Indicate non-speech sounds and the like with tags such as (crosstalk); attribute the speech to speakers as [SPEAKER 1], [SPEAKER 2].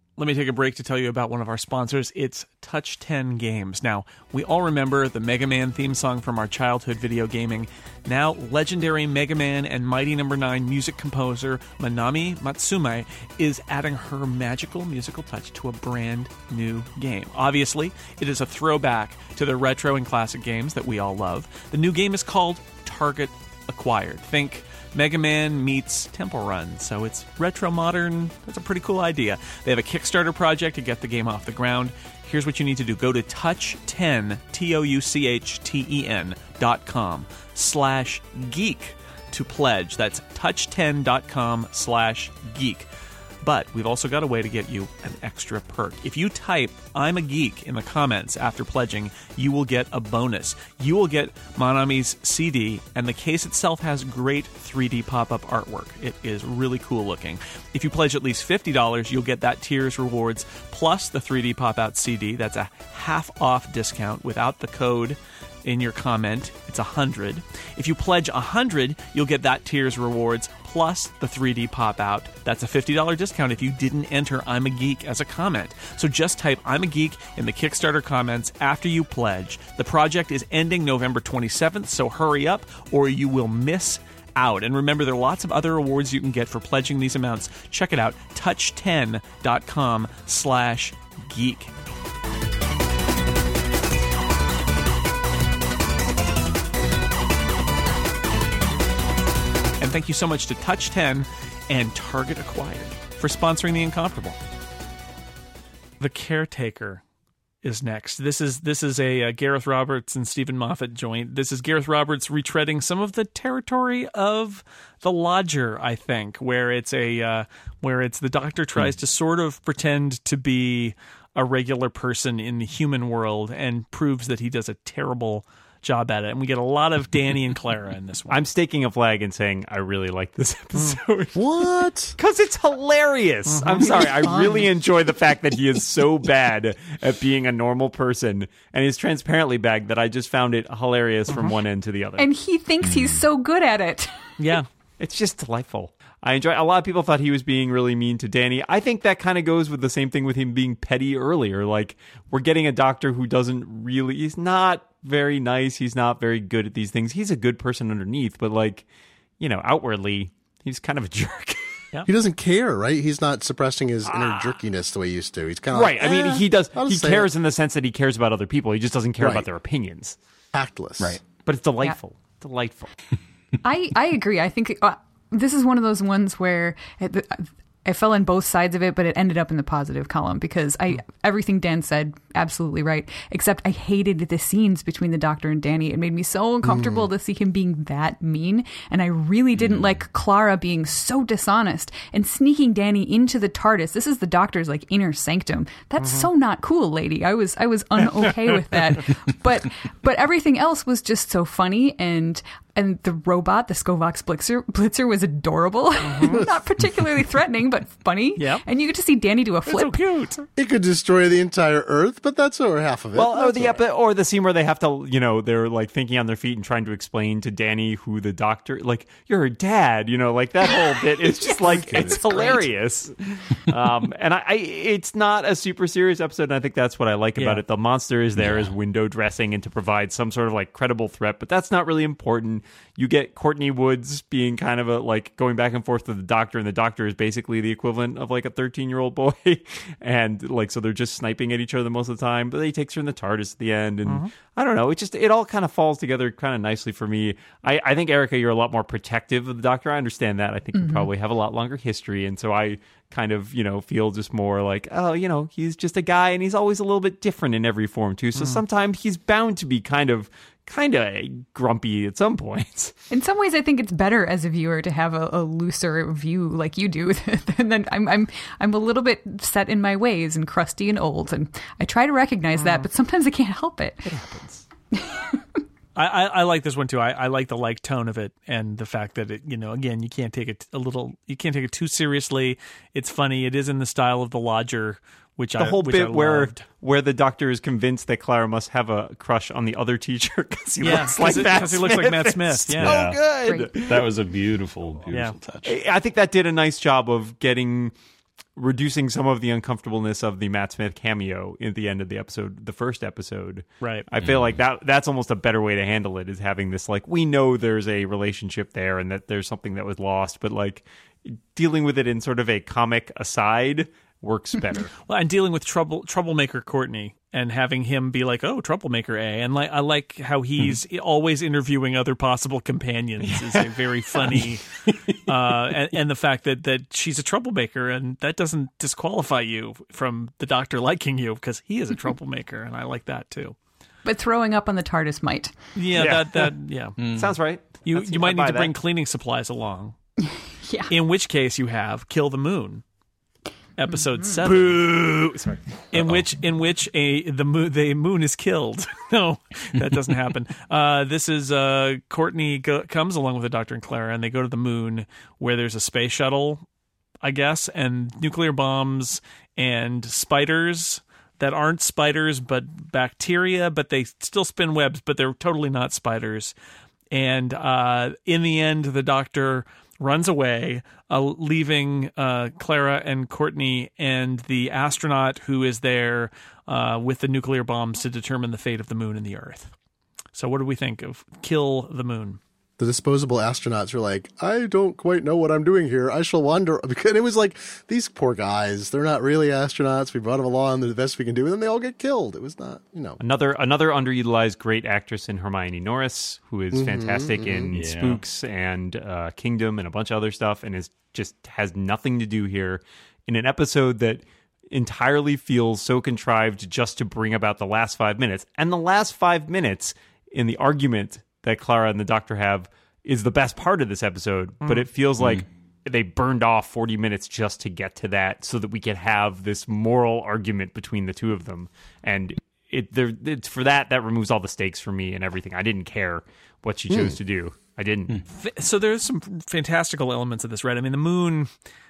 [SPEAKER 1] Let me take a break to tell you about one of our sponsors. It's Touch 10 Games. Now, we all remember the Mega Man theme song from our childhood video gaming. Now, legendary Mega Man and Mighty Number 9 music composer Manami Matsumae is adding her magical musical touch to a brand new game. Obviously, it is a throwback to the retro and classic games that we all love. The new game is called Target Acquired. Think Mega Man meets Temple Run, so it's retro modern. That's a pretty cool idea. They have a Kickstarter project to get the game off the ground. Here's what you need to do go to touch10, T O U C H T E N dot com slash geek to pledge. That's touch10.com slash geek. But we've also got a way to get you an extra perk. If you type I'm a geek in the comments after pledging, you will get a bonus. You will get Manami's CD, and the case itself has great 3D pop up artwork. It is really cool looking. If you pledge at least $50, you'll get that Tears Rewards plus the 3D pop out CD. That's a half off discount without the code in your comment. It's a hundred. If you pledge a hundred, you'll get that Tears rewards plus the 3D pop out. That's a $50 discount if you didn't enter I'm a Geek as a comment. So just type I'm a Geek in the Kickstarter comments after you pledge. The project is ending November 27th, so hurry up or you will miss out. And remember, there are lots of other awards you can get for pledging these amounts. Check it out, touch10.com slash geek. And thank you so much to Touch 10 and Target Acquired for sponsoring the incomparable. The Caretaker is next. This is this is a, uh Gareth Roberts and Steven Moffat joint. This is Gareth Roberts retreading some of the territory of The Lodger, I think, where it's a uh, where it's the doctor tries to sort of pretend to be a regular person in the human world and proves that he does a terrible job at it. And we get a lot of Danny and Clara in this (laughs) one.
[SPEAKER 2] I'm staking a flag and saying I really like this mm. episode. (laughs)
[SPEAKER 3] What?
[SPEAKER 2] Because it's hilarious. Mm-hmm. I'm sorry. I really enjoy the fact that he is so bad at being a normal person and he's transparently bad that I just found it hilarious from mm-hmm. one end to the other.
[SPEAKER 4] And he thinks he's so good at it.
[SPEAKER 1] yeah.
[SPEAKER 2] It's just delightful. I enjoy. A lot of people thought he was being really mean to Danny. I think that kind of goes with the same thing with him being petty earlier. Like we're getting a doctor who doesn't really. He's not very nice. He's not very good at these things. He's a good person underneath, but like you know, outwardly, he's kind of a (laughs) jerk.
[SPEAKER 3] He doesn't care, right? He's not suppressing his inner jerkiness the way he used to. He's kind of
[SPEAKER 2] right.
[SPEAKER 3] Like,
[SPEAKER 2] I mean,
[SPEAKER 3] "Eh,
[SPEAKER 2] he does. He cares
[SPEAKER 3] it."
[SPEAKER 2] in the sense that he cares about other people. He just doesn't care
[SPEAKER 3] Right.
[SPEAKER 2] about their opinions.
[SPEAKER 3] Tactless.
[SPEAKER 5] Right.
[SPEAKER 2] But it's delightful. Delightful. (laughs)
[SPEAKER 4] I I agree. I think uh, this is one of those ones where it, I fell on both sides of it, but it ended up in the positive column because I hmm. everything Dan said absolutely right. Except I hated the scenes between the Doctor and Danny. It made me so uncomfortable hmm. to see him being that mean, and I really didn't hmm. like Clara being so dishonest and sneaking Danny into the TARDIS. This is the Doctor's like inner sanctum. That's mm-hmm. so not cool, lady. I was I was unokay with that, (laughs) but but everything else was just so funny and and the robot, the Skovox Blitzer, Blitzer was adorable. (laughs) Not particularly threatening, but funny.
[SPEAKER 1] Yep.
[SPEAKER 4] And you get to see Danny do a flip.
[SPEAKER 1] It's So cute.
[SPEAKER 3] It could destroy the entire Earth, but that's over half of it.
[SPEAKER 2] Well, or the
[SPEAKER 3] all right.
[SPEAKER 2] epi- or the scene where they have to, you know, they're like thinking on their feet and trying to explain to Danny who the doctor, like you're her dad, you know, like that whole bit is (laughs) just like it's hilarious. um, and I, I, it's not a super serious episode, and I think that's what I like about
[SPEAKER 1] Yeah.
[SPEAKER 2] it. The monster is there as window dressing and to provide some sort of like credible threat, but that's not really important. You get Courtney Woods being kind of a like going back and forth with the doctor, and the doctor is basically the equivalent of like a 13 year old boy, (laughs) and like so they're just sniping at each other most of the time. But he takes her in the TARDIS at the end, and mm-hmm. I don't know. It just it all kind of falls together kind of nicely for me. I I think Erika, you're a lot more protective of the doctor. I understand that. I think you mm-hmm. probably have a lot longer history, and so I kind of you know feel just more like oh you know he's just a guy, and he's always a little bit different in every form too. So mm-hmm. sometimes he's bound to be kind of kind of grumpy at some points. (laughs)
[SPEAKER 4] In some ways, I think it's better as a viewer to have a, a looser view like you do. (laughs) and then I'm I'm I'm a little bit set in my ways and crusty and old, and I try to recognize that, but sometimes I can't help it. It happens. (laughs)
[SPEAKER 1] I, I, I like this one too. I, I like the like tone of it and the fact that it, you know, again, you can't take it a little, you can't take it too seriously. It's funny. It is in the style of the Lodger, which
[SPEAKER 2] the
[SPEAKER 1] I
[SPEAKER 2] whole
[SPEAKER 1] which I
[SPEAKER 2] bit where
[SPEAKER 1] loved.
[SPEAKER 2] where the doctor is convinced that Clara must have a crush on the other teacher (laughs) because he
[SPEAKER 1] Yeah,
[SPEAKER 2] looks like
[SPEAKER 1] 'cause it-
[SPEAKER 2] Matt
[SPEAKER 1] 'cause he looks like Matt
[SPEAKER 2] It's
[SPEAKER 1] Smith,
[SPEAKER 2] So
[SPEAKER 1] yeah.
[SPEAKER 2] good.
[SPEAKER 4] Great.
[SPEAKER 5] That was a beautiful, beautiful
[SPEAKER 1] Yeah.
[SPEAKER 5] touch.
[SPEAKER 2] I think that did a nice job of getting reducing some of the uncomfortableness of the Matt Smith cameo at the end of the episode, the first episode.
[SPEAKER 1] Right.
[SPEAKER 2] I feel like mm. that that's almost a better way to handle it is having this like we know there's a relationship there and that there's something that was lost, but like dealing with it in sort of a comic aside works better. (laughs)
[SPEAKER 1] Well, and dealing with trouble troublemaker Courtney and having him be like, "Oh, troublemaker A," and like I like how he's always interviewing other possible companions is a very (laughs) funny, uh, and, and the fact that that she's a troublemaker and that doesn't disqualify you from the doctor liking you because he is a troublemaker, and I like that too.
[SPEAKER 4] but throwing up on the TARDIS might.
[SPEAKER 1] Yeah,
[SPEAKER 2] Yeah.
[SPEAKER 1] that that (laughs) yeah.
[SPEAKER 2] Sounds right.
[SPEAKER 1] You
[SPEAKER 2] That's-
[SPEAKER 1] you might need
[SPEAKER 2] buy
[SPEAKER 1] to bring cleaning supplies along.
[SPEAKER 4] Yeah.
[SPEAKER 1] In which case you have Kill the Moon. Episode
[SPEAKER 4] Mm-hmm.
[SPEAKER 1] 7
[SPEAKER 2] Boo! Sorry.
[SPEAKER 1] in which in which a the moon the moon is killed. (laughs) no, that doesn't (laughs) happen. Uh, this is uh, Courtney go, comes along with the Doctor and Clara, and they go to the moon where there's a space shuttle, I guess, and nuclear bombs and spiders that aren't spiders but bacteria, but they still spin webs, but they're totally not spiders. And uh, in the end, the Doctor runs away, uh, leaving uh, Clara and Courtney and the astronaut who is there uh, with the nuclear bombs to determine the fate of the moon and the Earth. So, what do we think of Kill the Moon?
[SPEAKER 3] The disposable astronauts are like, I don't quite know what I'm doing here. I shall wander. (laughs) Because it was like, these poor guys, they're not really astronauts. We brought them along, they're the best we can do. And then they all get killed. It was not, you know.
[SPEAKER 2] Another another underutilized great actress in Hermione Norris, who is fantastic in
[SPEAKER 5] Yeah.
[SPEAKER 2] Spooks and uh, Kingdom and a bunch of other stuff, and is just has nothing to do here in an episode that entirely feels so contrived just to bring about the last five minutes. And the last five minutes in the argument that Clara and the Doctor have is the best part of this episode, but mm. it feels like mm. they burned off 40 minutes just to get to that so that we could have this moral argument between the two of them. And it there it's for that that removes all the stakes for me and everything. I didn't care what she chose hmm. to do. I didn't.
[SPEAKER 1] So, there's some fantastical elements of this, right? I mean, the moon.